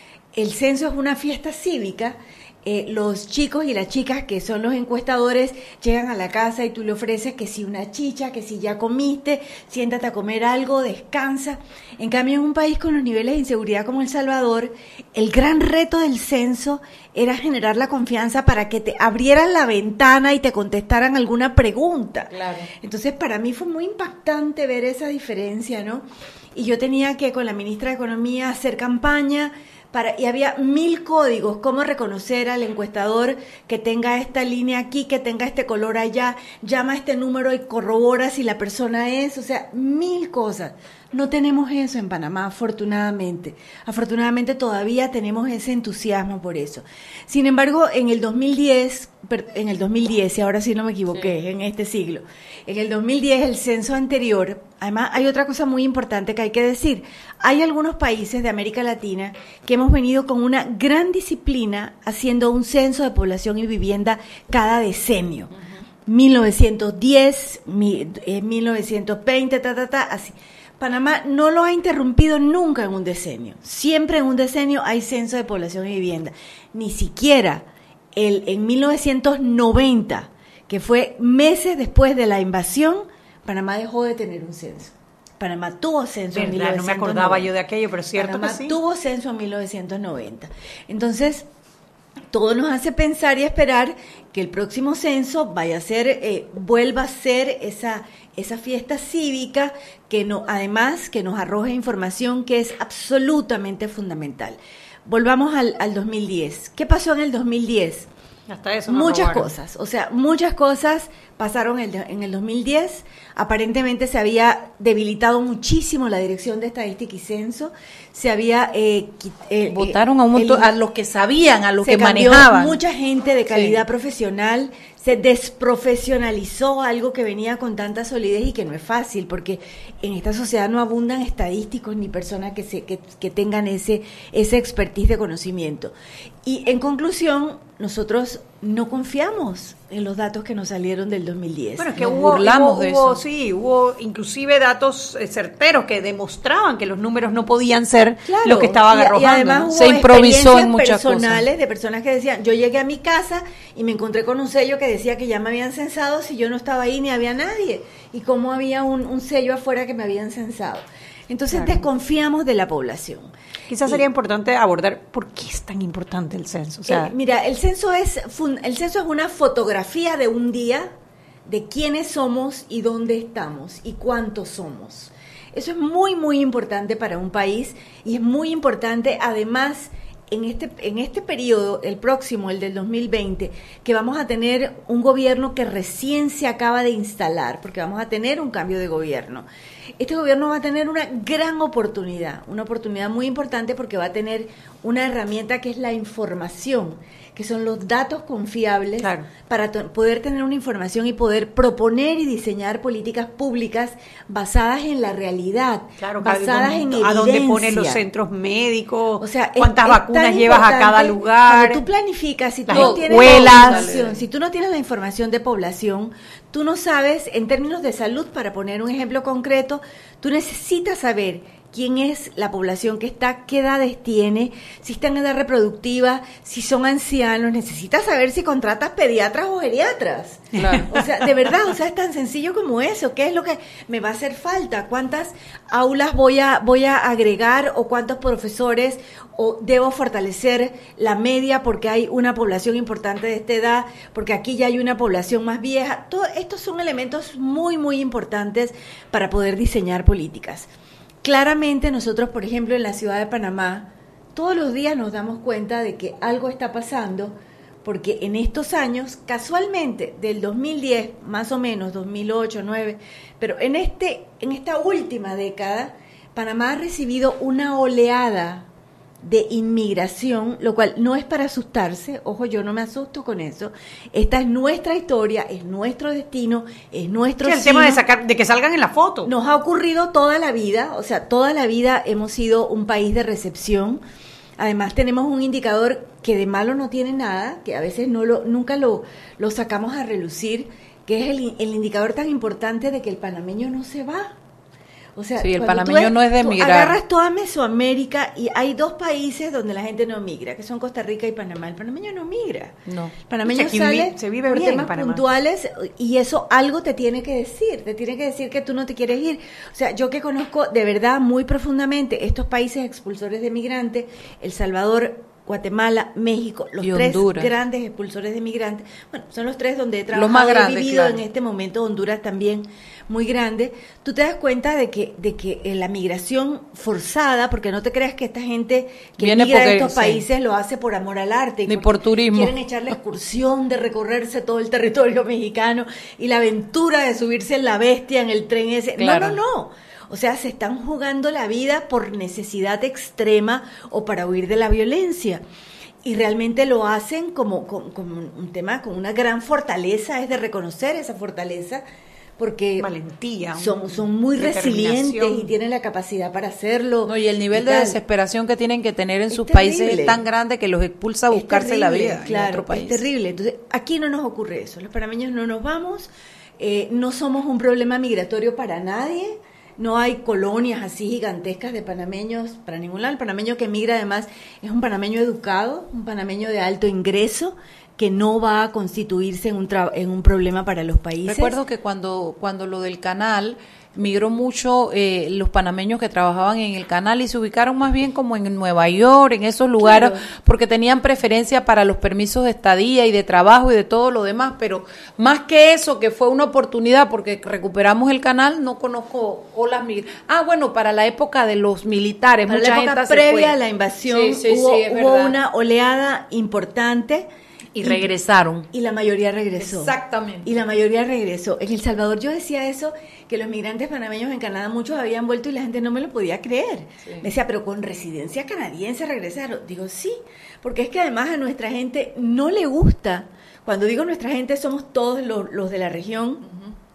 el censo es una fiesta cívica. Eh, los chicos y las chicas que son los encuestadores llegan a la casa y tú le ofreces que si una chicha, que si ya comiste, siéntate a comer algo, descansa. En cambio, en un país con los niveles de inseguridad como El Salvador, el gran reto del censo era generar la confianza para que te abrieran la ventana y te contestaran alguna pregunta. Claro. Entonces, para mí fue muy impactante ver esa diferencia, ¿no? Y yo tenía que con la ministra de Economía hacer campaña para, y había mil códigos, cómo reconocer al encuestador que tenga esta línea aquí, que tenga este color allá, llama este número y corrobora si la persona es, o sea, mil cosas. No tenemos eso en Panamá, afortunadamente. Afortunadamente todavía tenemos ese entusiasmo por eso. Sin embargo, en el 2010, en el 2010, y ahora sí no me equivoqué, sí. en este siglo, en el 2010, el censo anterior, además hay otra cosa muy importante que hay que decir. Hay algunos países de América Latina que hemos venido con una gran disciplina haciendo un censo de población y vivienda cada decenio. Uh -huh. 1910, mi, eh, 1920, ta, ta, ta, así. Panamá no lo ha interrumpido nunca en un decenio. Siempre en un decenio hay censo de población y vivienda. Ni siquiera el, en 1990, que fue meses después de la invasión, Panamá dejó de tener un censo. Panamá tuvo censo ¿Verdad? en 1990. No me acordaba yo de aquello, pero es cierto Panamá que sí. tuvo censo en 1990. Entonces, todo nos hace pensar y esperar que el próximo censo vaya a ser, eh, vuelva a ser esa, esa fiesta cívica que no, además que nos arroje información que es absolutamente fundamental. Volvamos al, al 2010. ¿Qué pasó en el 2010? Hasta eso muchas robaron. cosas, o sea, muchas cosas pasaron en el, en el 2010. Aparentemente se había debilitado muchísimo la Dirección de Estadística y Censo. Se había eh, qui- eh, Votaron eh, a un montón, el- a los que sabían, a los que manejaban. mucha gente de calidad Sí. profesional, se desprofesionalizó algo que venía con tanta solidez y que no es fácil, porque en esta sociedad no abundan estadísticos ni personas que, se, que, que tengan ese, ese expertise de conocimiento. Y en conclusión, nosotros no confiamos en los datos que nos salieron del 2010. Bueno, es que Nos hubo, burlamos hubo- de hubo- eso. sí, hubo inclusive datos eh, certeros que demostraban que los números no podían ser Claro, lo que estaban y- y, arrojando. además ¿no? hubo Se improvisó en muchas personales de personas que decían, yo llegué a mi casa y me encontré con un sello que decía que ya me habían censado si yo no estaba ahí ni había nadie. Y cómo había un, un sello afuera que me habían censado. Entonces Claro. desconfiamos de la población. Quizás Y- sería importante abordar por qué es tan importante el censo. O sea, Eh, mira, el censo es fun- el censo es una fotografía de un día de quiénes somos y dónde estamos y cuántos somos. Eso es muy muy importante para un país y es muy importante además en este en este periodo, el próximo, el del 2020, que vamos a tener un gobierno que recién se acaba de instalar, porque vamos a tener un cambio de gobierno. este gobierno va a tener una gran oportunidad, una oportunidad muy importante porque va a tener una herramienta que es la información que son los datos confiables para poder tener una información y poder proponer y diseñar políticas públicas basadas en la realidad, basadas en evidencia. A dónde ponen los centros médicos, o sea, cuántas vacunas llevas a cada lugar. Cuando tú planificas, si tú no tienes la si tú no tienes la información de población, tú no sabes en términos de salud, para poner un ejemplo concreto, tú necesitas saber quién es la población que está, qué edades tiene, si está en edad reproductiva, si son ancianos, necesitas saber si contratas pediatras o geriatras. O sea, de verdad, o sea, es tan sencillo como eso. ¿Qué es lo que me va a hacer falta? ¿Cuántas aulas voy a, voy a agregar o cuántos profesores o debo fortalecer la media porque hay una población importante de esta edad, porque aquí ya hay una población más vieja? Todos estos son elementos muy, muy importantes para poder diseñar políticas. Claramente nosotros, por ejemplo, en la ciudad de Panamá, todos los días nos damos cuenta de que algo está pasando, porque en estos años, casualmente, del 2010, más o menos, 2008, 2009, pero en, este, en esta última década, Panamá ha recibido una oleada de inmigración, lo cual no es para asustarse, ojo, yo no me asusto con eso. Esta es nuestra historia, es nuestro destino, es nuestro sí, el tema de sacar de que salgan en la foto. Nos ha ocurrido toda la vida, o sea, toda la vida hemos sido un país de recepción. Además tenemos un indicador que de malo no tiene nada, que a veces no lo nunca lo, lo sacamos a relucir, que es el, el indicador tan importante de que el panameño no se va. O sea, sí, el panameño no es de migrar. Agarras toda Mesoamérica y hay dos países donde la gente no migra, que son Costa Rica y Panamá. El panameño no migra. No. El panameño sale se vive por temas puntuales y eso algo te tiene que decir. Te tiene que decir que tú no te quieres ir. O sea, yo que conozco de verdad muy profundamente estos países expulsores de migrantes, El Salvador, Guatemala, México, los tres grandes expulsores de migrantes. Bueno, son los tres donde he trabajado, más grandes, he vivido en este momento, Honduras también muy grande. Tú te das cuenta de que de que eh, la migración forzada, porque no te creas que esta gente que Viene migra a estos países lo hace por amor al arte, ni por turismo. Quieren echar la excursión de recorrerse todo el territorio mexicano y la aventura de subirse en la bestia en el tren ese. No, no, no. O sea, se están jugando la vida por necesidad extrema o para huir de la violencia. Y realmente lo hacen como, como, un tema, con una gran fortaleza, es de reconocer esa fortaleza porque valentía son, son muy resilientes y tienen la capacidad para hacerlo. No, y el nivel de desesperación que tienen que tener en sus países es tan grande que los expulsa a buscarse la vida claro, en otro país. es terrible. Entonces aquí no nos ocurre eso. Los panameños no nos vamos eh, no somos un problema migratorio para nadie no hay colonias así gigantescas de panameños para ningún lado. El panameño que emigra además es un panameño educado, un panameño de alto ingreso que no va a constituirse en un, en un problema para los países. Recuerdo que cuando, cuando lo del canal migró mucho eh, los panameños que trabajaban en el canal y se ubicaron más bien como en Nueva York, en esos lugares, porque tenían preferencia para los permisos de estadía y de trabajo y de todo lo demás, pero más que eso, que fue una oportunidad porque recuperamos el canal, no conozco olas Ah, bueno, para la época de los militares, para la época previa a la invasión hubo una oleada importante y, regresaron. Y la mayoría regresó. Exactamente. Y la mayoría regresó. En El Salvador yo decía eso, que los migrantes panameños en Canadá muchos habían vuelto y la gente no me lo podía creer. Me decía, pero con residencia canadiense regresaron. Digo, sí, porque es que además a nuestra gente no le gusta. Cuando digo nuestra gente somos todos los, de la región.